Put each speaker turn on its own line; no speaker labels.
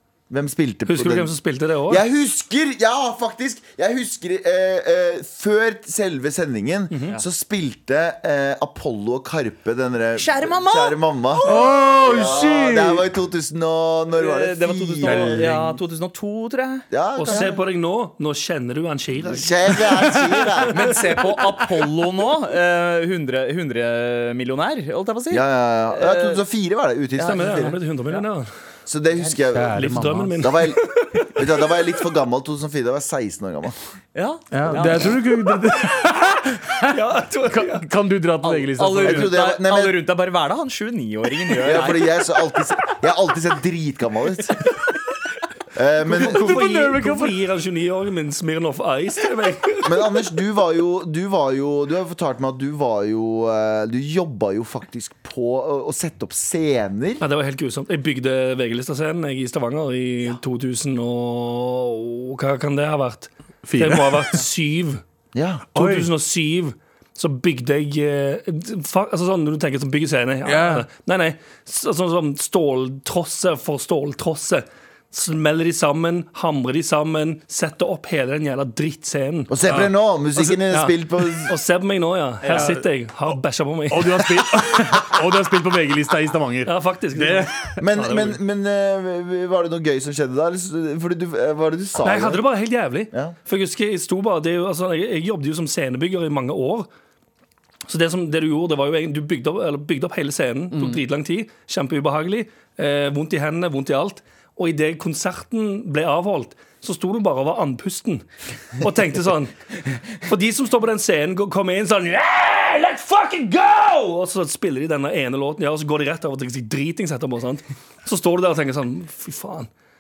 Hvem spilte på
Husker du
den?
hvem som spilte det òg?
Jeg husker, ja faktisk Jeg husker eh, eh, Før selve sendingen Så spilte eh, Apollo og Karpe den derre-
Kjære mamma!
Kjære mamma
Oh,
ja,
shit!
Det her var i 2000 og Når var det?
Det var 2000,
Fire-
ja, 2002, tror jeg.
ja,
Og se på deg nå. Nå kjenner du han Chirag.
Kjære jeg sier det.
Men se på Apollo nå. eh, 100, 100 millionær, holdt jeg på å si.
ja, ja, ja. ja, 2004 var det utgitt
Stemmer det. Han ble 100 millioner.
Så det husker jeg
Kjære
Livsdrømmen min.
da var jeg, vet du, hva, da var jeg litt for gammel 2004, da var jeg 16 år gammel
Ja.
Ja, det, jeg tror du kunne, det, det. Kan, kan du dra til VG-lista?
Alle
Jeg
rundt,
trodde jeg var-
deg,
Nei, men-
alle rundt deg bare Hva er det han 29-åringen gjør?
ja, fordi jeg, så alltid, jeg har alltid sett dritgammel ut Eh, men,
Hvorfor
gjør du
gir,
ikke-
hvorfor gir han 29-åringen min Smirnoff Ice til meg?
Men Anders, du var jo Du, var jo, du har jo fortalt meg at du var jo eh, Du jobba jo faktisk på å, å sette opp scener.
Ja, det var helt grusomt. Jeg bygde VG-listascenen jeg, i Stavanger i 2000 og og Hva kan det ha vært?
Fire.
Det må ha vært syv.
Ja.
Oi.
2007 så bygde jeg eh, fa- altså sånn, Når du tenker sånn bygge scene ja.
Ja.
Nei, nei. Så, sånn som ståltrosse for ståltrosse. Smeller de sammen, hamrer de sammen, setter opp hele den jævla drittscenen.
Og se på det nå! Musikken er
Ja.
spilt på
Og se på meg nå, ja. Her sitter jeg, har bæsja på meg.
Og du har spilt, og du har spilt på VG-lista i Stavanger.
Ja, faktisk.
Men,
Ja, det var
men, men eh, var det noe gøy som skjedde da? eller s- Fordi du, eh, hva var det du sa?
Nei, jeg hadde det bare helt jævlig.
Ja.
For jeg husker, jeg sto bare det er jo, altså, jeg, jeg jobbet jo som scenebygger i mange år. Så det, som, det du gjorde, det var jo egentlig Du bygde opp, eller bygde opp hele scenen.
Mm.
Tok dritlang tid. Kjempeubehagelig. Eh, vondt i hendene, vondt i alt. Og idet konserten ble avholdt, så sto du bare og var andpusten. Og tenkte sånn For de som står på den scenen, går- kommer inn sånn yeah, Let's fucking go! Og så spiller de denne ene låten, ja, og så går de rett over til dritings etterpå. Sant? Så står du der og tenker sånn Fy faen.